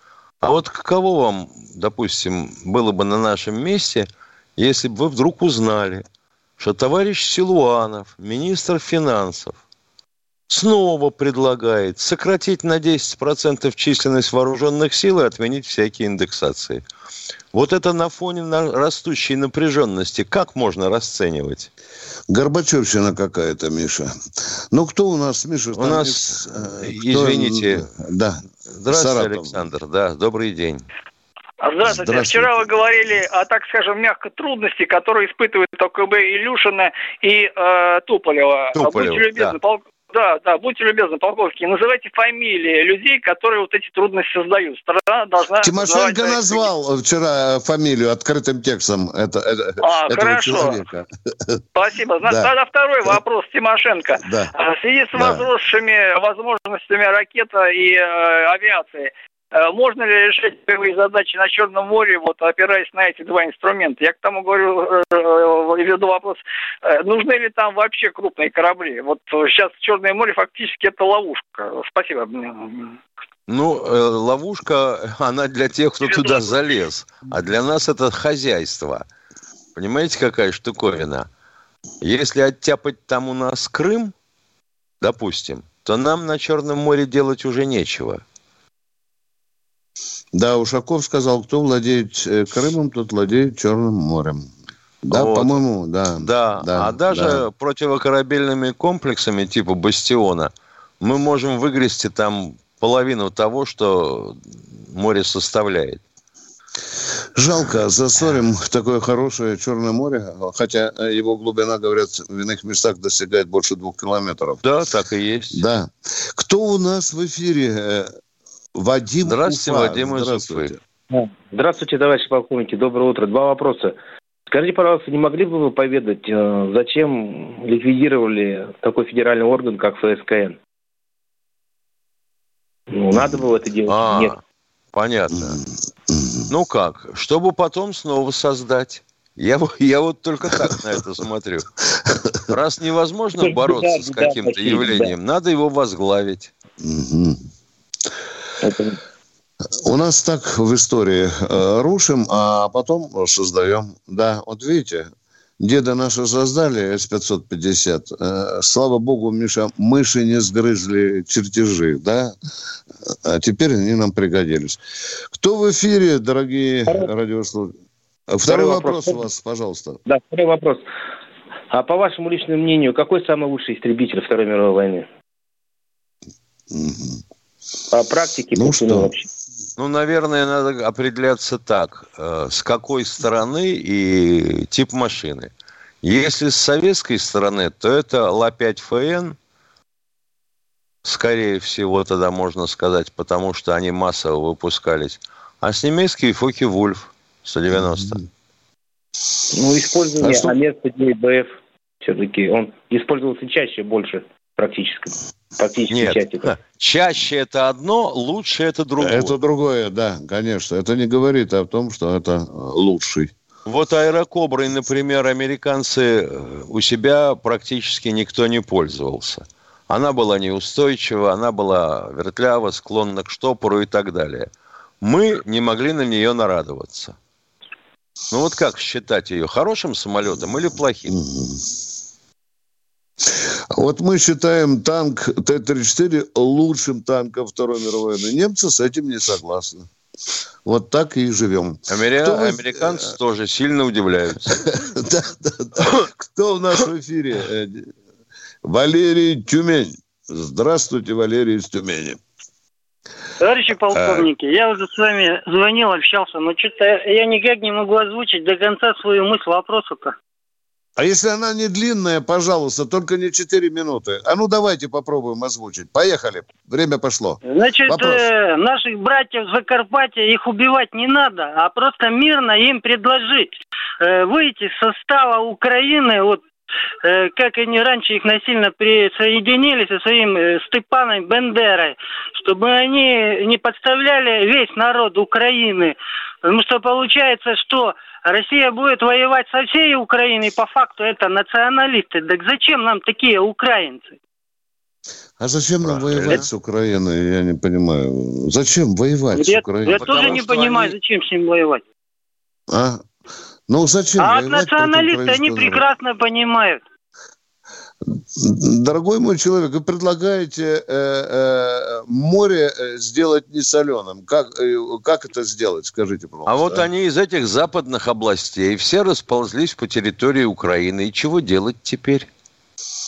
А вот каково вам, допустим, было бы на нашем месте, если бы вы вдруг узнали, что товарищ Силуанов, министр финансов, снова предлагает сократить на 10% численность вооруженных сил и отменить всякие индексации. Вот это на фоне растущей напряженности как можно расценивать? Горбачевщина какая-то, Миша. Ну, кто у нас, Миша? У нас, из, э, извините. Да. Здравствуйте, Саратов. Александр. Да, добрый день. Здравствуйте. Здравствуйте. Вчера вы говорили о, так скажем, мягко трудности, которые испытывают ОКБ Илюшина и э, Туполева. Туполева, Будьте любезны, да. полк... Да, да, будьте любезны, полковники, называйте фамилии людей, которые вот эти трудности создают. Страна должна... Тимошенко назвал вчера фамилию открытым текстом это, это, а, этого хорошо. человека. Спасибо. Да. Тогда второй вопрос Тимошенко. Да. В связи с возросшими возможностями ракета и э, авиации, Э, можно ли решать первые задачи на Черном море, вот опираясь на эти два инструмента? Я к тому говорю, э, э, веду вопрос, нужны ли там вообще крупные корабли? Вот сейчас Черное море фактически это ловушка. Спасибо. Ну, ловушка, она для тех, кто туда залез. А для нас это хозяйство. Понимаете, какая штуковина? Если оттяпать там у нас Крым, допустим, то нам на Черном море делать уже нечего – да, Ушаков сказал, кто владеет э, Крымом, тот владеет Черным морем. Да, вот. по-моему, да. Да, да а даже да. противокорабельными комплексами типа «Бастиона» мы можем выгрести там половину того, что море составляет. Жалко, засорим такое хорошее Черное море, хотя его глубина, говорят, в иных местах достигает больше двух километров. Да, так и есть. Да. Кто у нас в эфире? Вадим Здравствуйте, Уфа. Вадим Здравствуйте. Здравствуйте, товарищи полковники. Доброе утро. Два вопроса. Скажите, пожалуйста, не могли бы вы поведать, э, зачем ликвидировали такой федеральный орган, как ФСКН? Ну, надо было это делать? А, Нет. Понятно. Ну как? Чтобы потом снова создать. Я, я вот только так на это смотрю. Раз невозможно бороться с каким-то явлением, надо его возглавить. У нас так в истории э, рушим, а потом создаем. Да, вот видите, деда наши создали С-550. Э, слава богу, Миша, мыши не сгрызли чертежи, да? А теперь они нам пригодились. Кто в эфире, дорогие радиослушатели? Второй, второй вопрос. вопрос у вас, пожалуйста. Да, второй вопрос. А по вашему личному мнению, какой самый лучший истребитель Второй мировой войны? Угу. По практике ну, что? вообще. Ну, наверное, надо определяться так. Э, с какой стороны и тип машины. Если с советской стороны, то это Ла-5ФН, скорее всего, тогда можно сказать, потому что они массово выпускались. А с немецкий Фоки Вульф 190. Ну, использование а что... АМЕС-109БФ все-таки, он использовался чаще, больше практически. Практически Нет, части. чаще это одно, лучше это другое. Это другое, да, конечно. Это не говорит о том, что это лучший. Вот аэрокоброй, например, американцы э, у себя практически никто не пользовался. Она была неустойчива, она была вертлява, склонна к штопору и так далее. Мы не могли на нее нарадоваться. Ну вот как считать ее, хорошим самолетом или плохим? Вот мы считаем танк Т-34 лучшим танком Второй мировой войны. Немцы с этим не согласны. Вот так и живем. Амери... Кто Американцы тоже сильно удивляются. Да, да, да. Кто в эфире? Валерий Тюмень. Здравствуйте, Валерий из Тюмени. Товарищи полковники, я уже с вами звонил, общался, но что-то я никак не могу озвучить до конца свою мысль вопроса-то. А если она не длинная, пожалуйста, только не 4 минуты. А ну давайте попробуем озвучить. Поехали. Время пошло. Значит, э, наших братьев Закарпатья их убивать не надо, а просто мирно им предложить э, выйти из состава Украины, вот э, как они раньше их насильно присоединили со своим э, Степаном Бендерой, чтобы они не подставляли весь народ Украины. Потому что получается, что Россия будет воевать со всей Украиной, по факту это националисты. Так зачем нам такие украинцы? А зачем нам воевать это... с Украиной, я не понимаю. Зачем воевать я, с Украиной? Я тоже не понимаю, они... зачем с ним воевать. А? Ну зачем а воевать националисты, они прекрасно понимают. Дорогой мой человек, вы предлагаете э, э, море э, сделать не соленым. Как, как это сделать, скажите, пожалуйста. А вот они из этих западных областей все расползлись по территории Украины. И чего делать теперь?